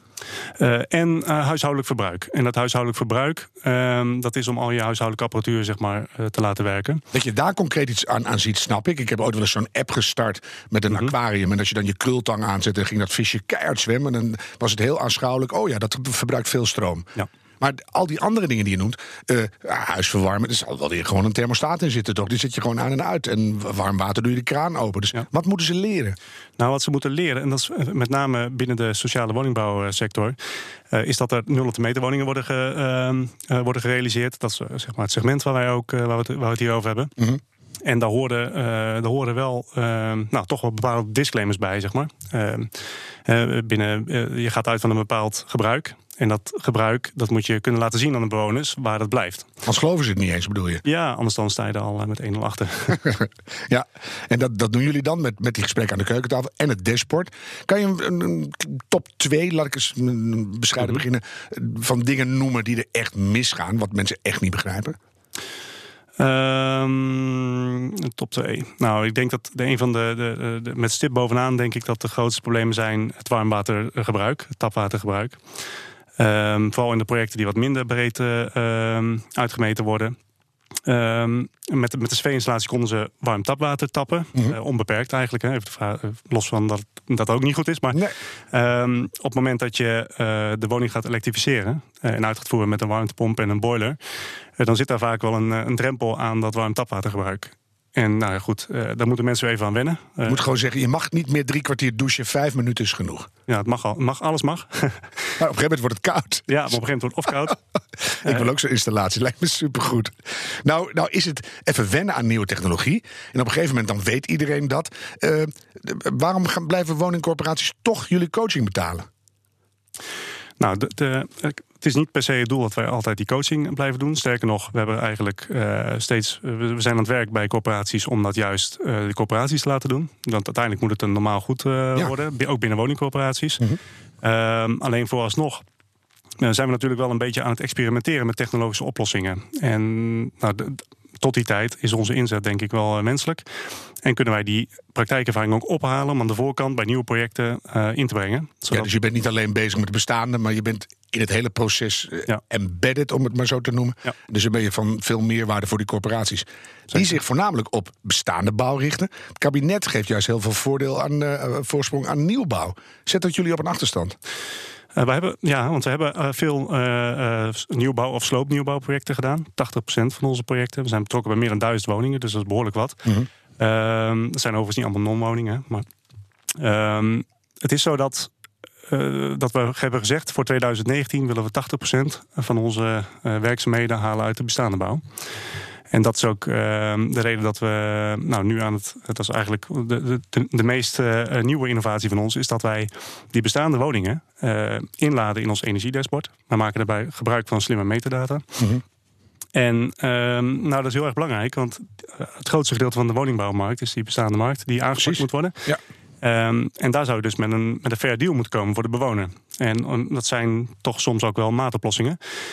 Uh, en uh, huishoudelijk verbruik. En dat huishoudelijk verbruik, uh, dat is om al je huishoudelijke apparatuur zeg maar, te laten werken. Dat je daar concreet iets aan, aan ziet, snap ik. Ik heb ooit wel eens zo'n app gestart met een Mhm. mm -hmm. aquarium. En als je dan je krultang aanzet, dan ging dat visje keihard zwemmen. En dan was het heel aanschouwelijk. Oh ja, dat verbruikt veel stroom. Ja. Maar al die andere dingen die je noemt, uh, huisverwarmen, er zal wel weer gewoon een thermostaat in zitten, toch? Die zet je gewoon aan en uit. En warm water doe je de kraan open. Dus ja. wat moeten ze leren? Nou, wat ze moeten leren, en dat is met name binnen de sociale woningbouwsector, uh, is dat er nul op de meter woningen worden, ge, uh, uh, worden gerealiseerd. Dat is zeg maar het segment waar wij ook waar we, het, waar we het hier over hebben. Mm -hmm. En daar horen, uh, daar horen wel uh, nou, toch wel bepaalde disclaimers bij, zeg maar. Uh, binnen, je gaat uit van een bepaald gebruik. En dat gebruik, dat moet je kunnen laten zien aan de bewoners waar dat blijft. Anders geloven ze het niet eens, bedoel je? Ja, anders dan sta je er al met 1-0 achter. ja, en dat, dat doen jullie dan met, met die gesprekken aan de keukentafel en het dashboard. Kan je een, een top 2, laat ik eens bescheiden mm -hmm. beginnen, van dingen noemen die er echt misgaan, wat mensen echt niet begrijpen? Um, top 2. Nou, ik denk dat de een van de, de, de, met stip bovenaan denk ik dat de grootste problemen zijn het warmwatergebruik, het tapwatergebruik. Um, vooral in de projecten die wat minder breed uh, um, uitgemeten worden. Um, met, met de SV-installatie konden ze warm tapwater tappen. Mm -hmm. uh, onbeperkt eigenlijk. Hè. Even vraag, los van dat dat ook niet goed is. Maar nee. um, op het moment dat je uh, de woning gaat elektrificeren... Uh, en uit gaat voeren met een warmtepomp en een boiler... dan zit daar vaak wel een, een drempel aan dat warm tapwatergebruik. En nou ja, goed, uh, daar moeten mensen even aan wennen. Je moet gewoon zeggen, je mag niet meer drie kwartier douchen. Vijf minuten is genoeg. Ja, het mag, al, mag alles mag. Maar op een gegeven moment wordt het koud. Ja, maar op een gegeven moment wordt het of koud. Ik wil ook zo'n installatie, lijkt me supergoed. Nou, nou is het even wennen aan nieuwe technologie. En op een gegeven moment dan weet iedereen dat. Uh, waarom gaan, blijven woningcorporaties toch jullie coaching betalen? Nou, de, de, het is niet per se het doel dat wij altijd die coaching blijven doen. Sterker nog, we hebben eigenlijk uh, steeds. we zijn aan het werk bij corporaties om dat juist uh, de corporaties te laten doen. Want uiteindelijk moet het een normaal goed ja. worden. Ook binnen woningcorporaties. Mhm. Mm -hmm. alleen vooralsnog. zijn we natuurlijk wel een beetje aan het experimenteren met technologische oplossingen. En nou, de, tot die tijd is onze inzet denk ik wel menselijk. En kunnen wij die praktijkervaring ook ophalen om aan de voorkant bij nieuwe projecten uh, in te brengen. Zodat... Ja, dus je bent niet alleen bezig met de bestaande, maar je bent in het hele proces ja. embedded, om het maar zo te noemen. Ja. Dus dan ben je van veel meerwaarde voor die corporaties. Zeker. Die zich voornamelijk op bestaande bouw richten. Het kabinet geeft juist heel veel voordeel aan uh, voorsprong aan nieuwbouw. Zet dat jullie op een achterstand? Uh, we hebben, ja, want we hebben uh, veel uh, nieuwbouw- of sloopnieuwbouwprojecten gedaan. 80% van onze projecten. We zijn betrokken bij meer dan duizend woningen, dus dat is behoorlijk wat. Mm -hmm. dat zijn overigens niet allemaal non-woningen. Maar uh, het is zo dat, uh, dat we hebben gezegd... voor 2019 willen we 80% van onze uh, werkzaamheden halen uit de bestaande bouw. En dat is ook ehm, de reden dat we nou, nu aan het. Dat is eigenlijk de, de, de meest eh, nieuwe innovatie van ons. Is dat wij die bestaande woningen eh, inladen in ons energiedashboard. We maken daarbij gebruik van slimme metadata. En ehm, nou, dat is heel erg belangrijk, want eh, het grootste gedeelte van de woningbouwmarkt is die bestaande markt die aangepakt moet worden. Ja. Ehm, en daar zou je dus met een, met een fair deal moeten komen voor de bewoner. En dat zijn toch soms ook wel maatoplossingen.